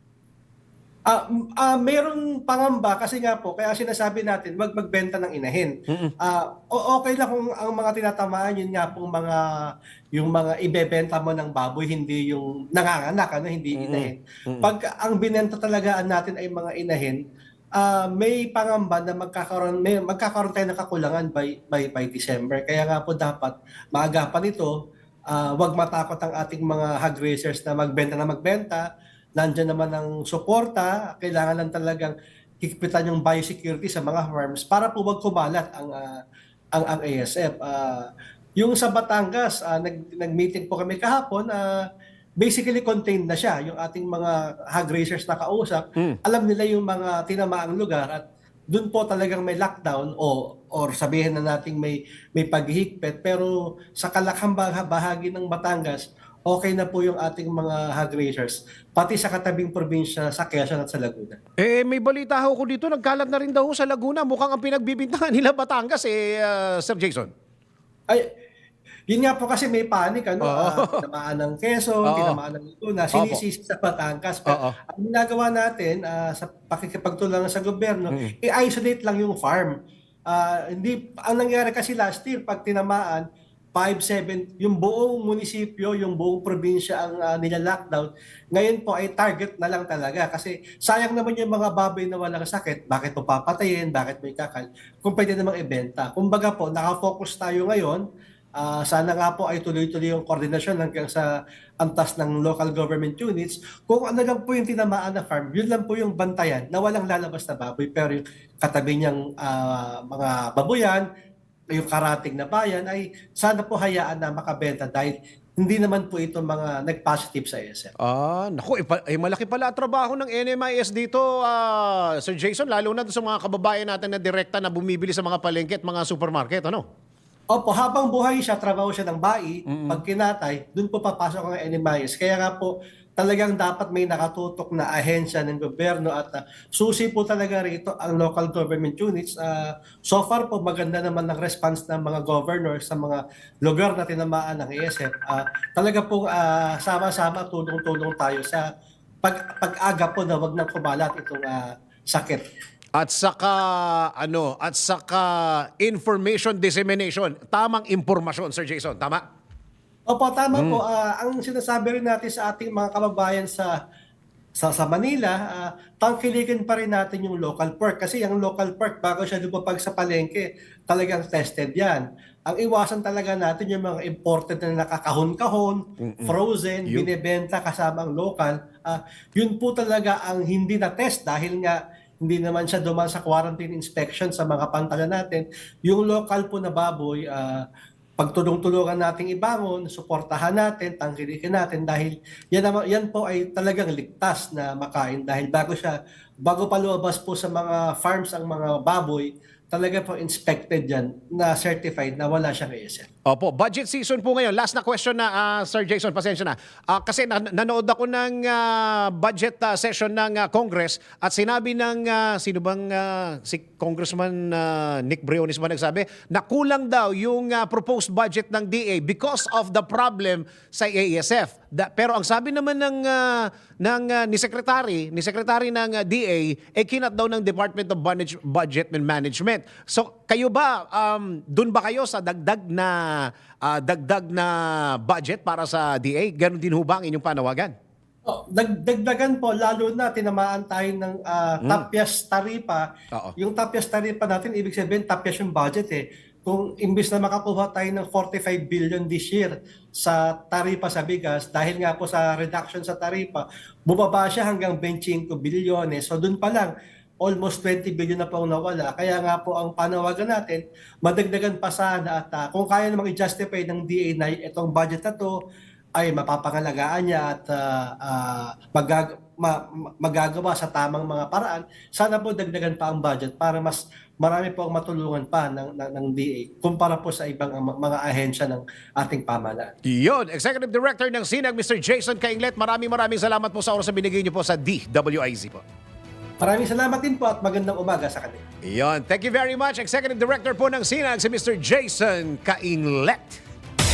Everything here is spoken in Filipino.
Ah, m- ah, merong pangamba kasi nga po kaya sinasabi natin wag magbenta ng inahin. Ah, o- okay lang kung ang mga tinatamaan yun nga pong mga yung mga ibebenta mo ng baboy hindi yung nanganganak ano hindi inahin. Pag ang binenta talaga natin ay mga inahin, ah, may pangamba na magkakaroon may magkakaroon tayo ng kakulangan by by by December. Kaya nga po dapat maagapan ito. Ah, wag matakot ang ating mga hog raisers na magbenta na magbenta nandiyan naman ang suporta, kailangan lang talagang higpitan yung biosecurity sa mga farms para po wag kumalat ang ah, ang ang ASF. Ah, yung sa Batangas, ah, nag nag-meeting po kami kahapon, ah, basically contained na siya. Yung ating mga hog raisers na kausap, alam nila yung mga tinamaang lugar at doon po talagang may lockdown o or sabihin na nating may may paghihigpit pero sa kalakhang bah- bahagi ng Batangas okay na po yung ating mga hog raisers pati sa katabing probinsya sa Quezon at sa Laguna. Eh, may balita ho ko dito, nagkalat na rin daw sa Laguna. Mukhang ang pinagbibintangan nila Batangas eh, ah, Sir Jason. Ay, yun nga po kasi may panic, ano, Oo. ah, tinamaan ng Quezon, Oo. tinamaan ng Laguna, sinisisi sa Batangas. Pero Oo. ang ginagawa natin ah, sa pakikipagtulungan sa gobyerno, Mm. i-isolate lang yung farm. Ah, hindi, ang nangyari kasi last year, pag tinamaan, 5-7, yung buong munisipyo, yung buong probinsya ang uh, nila-lockdown. Ngayon po ay target na lang talaga kasi sayang naman yung mga baboy na walang sakit. Bakit mo papatayin? Bakit mo ikakal? Kung pwede namang ibenta. Kumbaga po, nakafocus tayo ngayon. Ah, sana nga po ay tuloy-tuloy yung koordinasyon hanggang sa antas ng local government units. Kung ano lang po yung tinamaan na farm, yun lang po yung bantayan na walang lalabas na baboy. Pero yung katabi niyang ah, mga baboyan, yung karating na bayan ay sana po hayaan na makabenta dahil hindi naman po ito mga nag-positive sa ASF. Ah, naku, eh, eh, malaki pala trabaho ng NMIS dito, ah, Sir Jason, lalo na sa mga kababayan natin na direkta na bumibili sa mga palengke at mga supermarket, ano? Opo, habang buhay siya, trabaho siya ng bai, pag kinatay, dun po papasok ang NMIS. Kaya nga po, talagang dapat may nakatutok na ahensya ng gobyerno at ah, susi po talaga rito ang local government units. Ah, so far po, maganda naman ang response ng mga governors sa mga lugar na tinamaan ng ASF. Ah, talaga po ah, sama-sama tulong-tulong tayo sa pag- pag-aga po na wag nang kumalat itong ah, sakit. At saka, ano, at saka information dissemination. Tamang impormasyon, Sir Jason, tama? Opo, tama po. Ah, ang sinasabi rin natin sa ating mga kababayan sa sa, sa Manila, ah, tangkilikin pa rin natin yung local pork. Kasi yung local pork, bago siya lumapag sa palengke, talagang tested yan. Ang iwasan talaga natin yung mga imported na nakakahon-kahon, frozen, Yun. binibenta kasama ang local. Ah, yun po talaga ang hindi na-test dahil nga hindi naman siya duman sa quarantine inspection sa mga pantalan natin. Yung local po na baboy, ah, pagtulong-tulungan nating ibangon, suportahan natin, tangkilikin natin dahil yan, yan po ay talagang ligtas na makain dahil bago siya, bago pa lumabas po sa mga farms ang mga baboy, talaga po inspected yan na certified na wala siyang ASF. Opo, budget season po ngayon. Last na question na, ah, Sir Jason, pasensya na. Ah, kasi na- nanood ako ng ah, budget ah, session ng ah, Congress at sinabi ng, ah, sino bang ah, si Congressman ah, Nick Briones ba nagsabi, na kulang daw yung ah, proposed budget ng DA because of the problem sa ASF. Da- pero ang sabi naman ng, ah, ng ah, ni Secretary, ni Secretary ng ah, DA, eh kinat daw ng Department of Budget and Management. So kayo ba, um, dun ba kayo sa dagdag na ah, dagdag na budget para sa DA? Ganon din ho ba ang inyong panawagan? Oh, dag- dagdagan po, lalo na tinamaan tayo ng ah, tapyas taripa. Oo. Yung tapyas taripa natin, ibig sabihin tapyas yung budget eh. Kung imbis na makakuha tayo ng 45 billion this year sa taripa sa bigas, dahil nga po sa reduction sa taripa, bumaba siya hanggang 25 billion eh. So dun pa lang, almost 20 billion na po ang nawala. Kaya nga po ang panawagan natin, madagdagan pa sana at ah, kung kaya namang i-justify ng DA na itong budget na to, ay mapapangalagaan niya at ah, ah, magag- ma- ma- magagawa sa tamang mga paraan, sana po dagdagan pa ang budget para mas marami po ang matulungan pa ng, ng, ng DA kumpara po sa ibang mga ahensya ng ating pamahalaan. Yun, Executive Director ng SINAG, Mr. Jason Kainglet. Maraming maraming salamat po sa oras na binigay niyo po sa DWIZ po. Maraming salamat din po at magandang umaga sa kanila. Yun, thank you very much. Executive Director po ng SINAG, si Mr. Jason Kainglet.